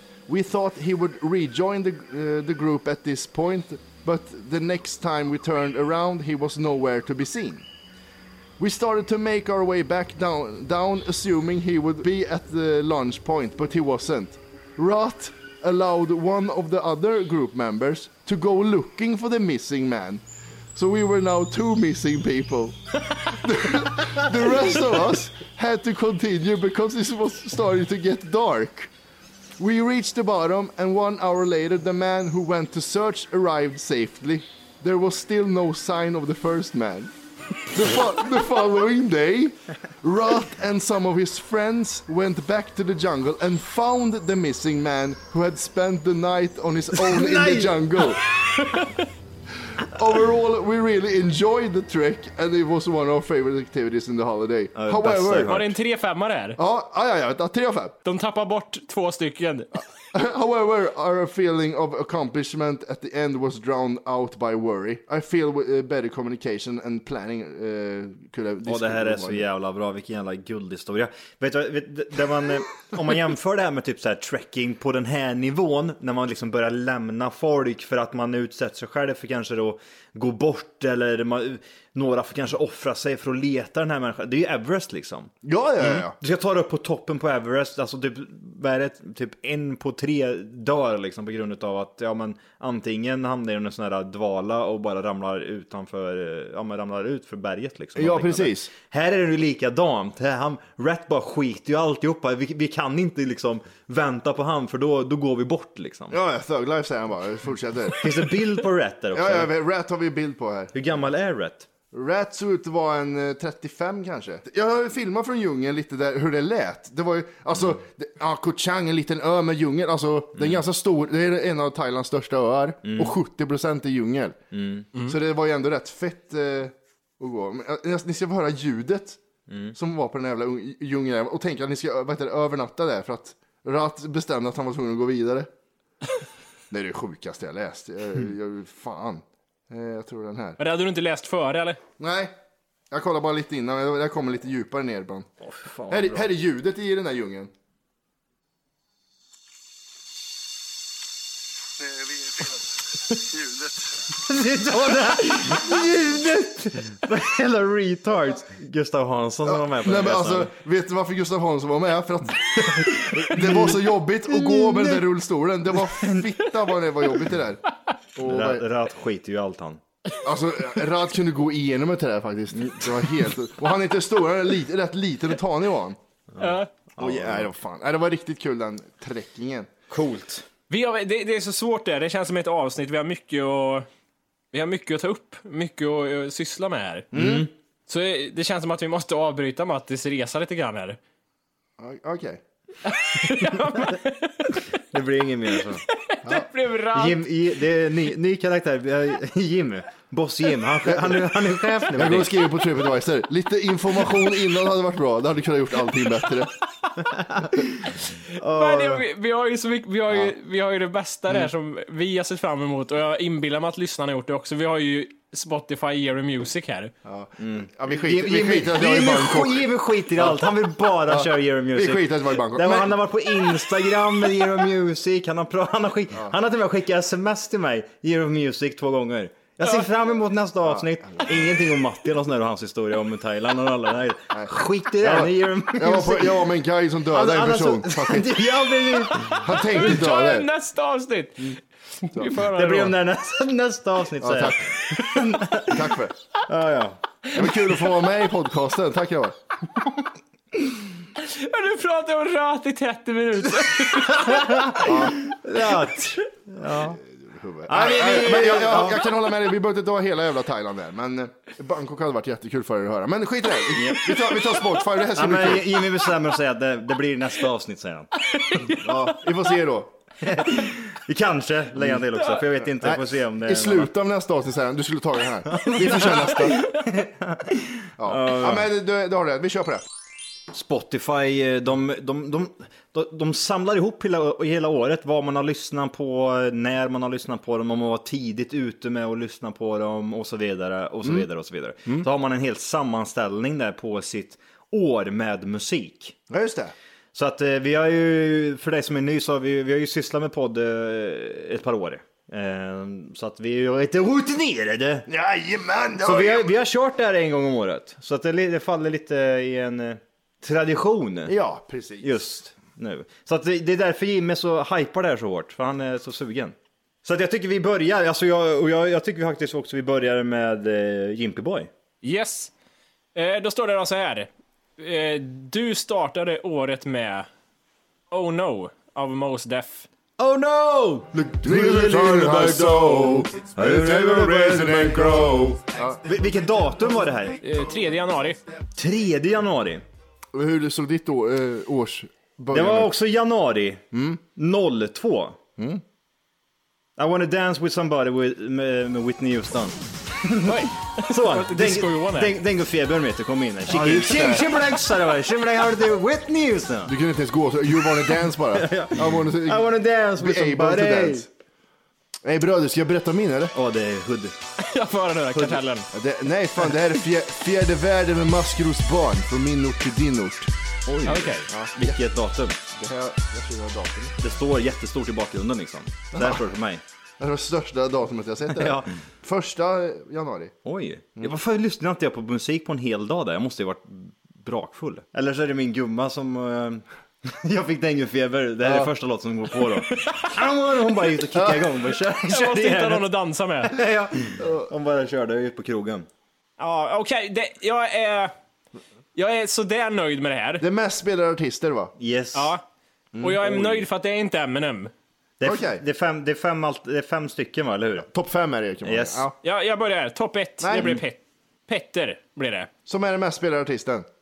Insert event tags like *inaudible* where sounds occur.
We thought he would rejoin the, uh, the group at this point, but the next time we turned around, he was nowhere to be seen. We started to make our way back down, down assuming he would be at the launch point, but he wasn't. Rot allowed one of the other group members to go looking for the missing man. So we were now two missing people. the, the rest of us had to continue because it was starting to get dark. We reached the bottom, and one hour later, the man who went to search arrived safely. There was still no sign of the first man. The, fo- the following day, Roth and some of his friends went back to the jungle and found the missing man who had spent the night on his own in the Nej. jungle. Overall, we really enjoyed the trek and it was one of our favorite activities in the holiday. det bästa jag However, hört. Var det en 3-5 där? ja, ja, ja, ja, tre av fem. *laughs* De tappar bort två stycken. However, our feeling of accomplishment at the end was drowned out by worry. I feel uh, better communication and planning uh, could have... Och det här är så jävla bra, vilken jävla guldhistoria. Vet du, vet, där man, eh, om man jämför det här med typ så här trekking på den här nivån, när man liksom börjar lämna folk för att man utsätter sig själv för kanske då gå bort eller man, några får kanske offra sig för att leta den här människan. Det är ju Everest liksom. Ja, ja, ja. Du ska ta dig upp på toppen på Everest, alltså typ, vad är det, typ en på tre dör liksom på grund av att ja, men, antingen hamnar i en sån här dvala och bara ramlar utanför, eh, ja men ramlar ut för berget liksom. Ja, Och liknande. precis. Här är det ju likadant, Här, han, Rat bara skiter ju i alltihopa, vi, vi kan inte liksom vänta på han för då, då går vi bort liksom. Ja, ja, Thug Life säger han bara. Fortsätter. Finns det bild på Rat där *laughs* också? Ja, ja, Rat har vi bild på här. Hur gammal är Rat? Rat såg ut att vara en eh, 35 kanske. Jag har ju filmat från djungeln lite där hur det lät. Det var ju, alltså, det- ja, Koh Chang, en liten ö med djungel. Alltså, den är ganska stor. Det är en av Thailands största öar och 70% är djungel. Så det var ju ändå rätt fett eh, att gå. Men, eh, ni ska få höra ljudet som var på den jävla ung- djungeln och tänka att ni ska vad heter det, övernatta där för att Rat bestämde att han var tvungen att gå vidare. det är det sjukaste jag läst. Jag, jag, fan. Eh, Jag tror den här. Men det hade du inte läst före eller? Nej, jag kollar bara lite innan. Jag jag kommer lite djupare ner ibland. här, är- här är ljudet i den här djungeln. Hela retards! Gustav Hansson som var med på Nej, den men resan. alltså, vet du varför Gustav Hansson var med? För att *laughs* det var så jobbigt att gå med den där rullstolen. Det var fitta vad det var jobbigt det där. Och, Rat, Rat skiter ju i allt han. alltså, Rad kunde gå igenom det där faktiskt. Det var helt... Och han är inte stor, han är lite, rätt liten och tanig var han. Ja. Oj, nej, det var fan. Nej, det var riktigt kul den träckingen. Coolt. Vi har, det, det är så svårt det. Det känns som ett avsnitt. Vi har mycket att, vi har mycket att ta upp. Mycket att eh, syssla med här. Mm. Så eh, det känns som att vi måste avbryta Mattis resa lite grann här. Ja, Okej. Det blir ingen mer så. Det blev rant. Jim, i- det är en ny, ny karaktär, Eh, *laughs* Jim. Boss Jim, han, han, är- han är chef nu. Jag går och skriver på Tripadvisor. Lite information innan hade varit bra. Det hade kunnat gjort allting bättre. Men det, vi, vi har ju så mycket, vi har ju, vi har ju det bästa Mm. där som vi har sett fram emot och jag inbillar mig att lyssnarna har gjort det också. Vi har ju Spotify Year Music här. Ja, vi skiter, Jim- vi Jimmy, skiter att jag är i Jimmy Bangkok. sk- Jimmy skiter i allt, han vill bara köra Euro Music. Vi skiter att jag var i Bangkok. Där var, Men- han har varit på Instagram med Euro Music, han har, pra- han har, skick, han har till och med skickat sms till mig, Euro Music två gånger. Jag ser fram emot nästa avsnitt. Ingenting om Matti eller sån där och hans historia om Thailand och alla där. Skit i det, han är Euro Music. Jag var, på, jag var med en guy som dödade en person. *laughs* Fucking- Ja, precis. *laughs* Han tänkte Ta döda det en. nästa avsnitt! Vi får höra Mm. Det blir då. om det här nästa, *laughs* nästa avsnitt Ja, säger jag. tack. tack för det. Ja, ja. Det var kul att få vara med i podcasten. Tack grabbar. Ja, Du pratar om röt i 30 minuter. Rätt. Nej, vi- nej, vi- men jag, jag, jag kan hålla med dig, vi behöver inte ta hela jävla Thailand där. Men eh, Bangkok hade varit jättekul för er att höra. Men skit i det. Vi tar, vi tar Spotify, det här ska Ja, bli men kul. Jimmy bestämmer sig att det, det blir nästa avsnitt säger han. Ja, vi får se då. Kanske lägger han till också, för jag vet inte. Jag får se om det I är någon- slutet av nästa avsnitt säger han, du skulle ta *laughs* det här. Vi får köra nästa. Ja, ja men du, du har rätt, vi kör på det. Spotify, eh, de, de, de, de, de samlar ihop hela, hela året vad man har lyssnat på, eh, när man har lyssnat på dem, om man var tidigt ute med att lyssna på dem och så vidare och så vidare och så vidare. Så har man en hel sammanställning där på sitt år med musik. Ja, just det. Så att eh, vi har ju, för dig som är ny, så har vi, vi har ju sysslat med podd eh, ett par år. Eh, så att vi är ju lite rutinerade. Jajamän! Så vi har, vi har kört det här en gång om året. Så att det, li- det faller lite i en eh, tradition Ja, precis. just nu. Så att det, det är därför Jimmy så hypar det här så hårt, för han är så sugen. Så att jag tycker vi börjar, alltså jag, och jag, jag tycker faktiskt också vi börjar med eh, Jimpyboy. Yes. Eh, då står det då så här. Eh, du startade året med Oh No av Mos Def. Oh no! Vil- vilket datum var det här? Eh, 3 januari. 3 januari. Hur såg ditt år, eh, års Det början var ut? också januari 02. I wanna dance with somebody with, med, med Whitney Houston. Oj. *laughs* Så, Disco-Johan den, där. den, den går febern vet du, kom in här. Ja, just det. Tjing tjimmeläng sa det var, tjimmeläng hörde du Whitney Houston. Du kunde inte ens gå, så you wanna dance *laughs* bara. I wanna, I wanna dance with be able to somebody. dance. Nej bröder, ska jag berätta min eller? Åh, det är hood. Jag får höra nu då, kartellen. Det, nej fan, det här är fjär, fjärde världen med maskrosbarn från min ort till din ort. Oj, Ja, okej. vilket datum. Det här, jag tror det var datum. Det står jättestort i bakgrunden liksom. Där står det för mig. Det var största datumet jag sett. det här. Ja. Första januari. Oj, mm. varför lyssnade inte jag på musik på en hel dag där? Jag måste ju varit brakfull. Eller så är det min gumma som... eh, *laughs* jag fick denguefeber, det här är första låten som går på då. Ah, Hon bara gick och kickade igång. Bara, kör, Jag kör måste hitta någon igen. att dansa med. *laughs* Ja. Hon bara körde ut på krogen. Ja, okej. det- Jag är... Jag är sådär nöjd med det här. Det mest spelade artister va? Yes. Ja. Och jag är nöjd för att det är inte Eminem. Det, är, Okej. det, är fem, det, är fem, allt- det är fem stycken va, eller hur? Topp fem är det kan man Yes. säga. ja. Jag, jag börjar. Topp 1. Nej. Det blir pet Petter. Blir det. Som är den mest spelade artisten.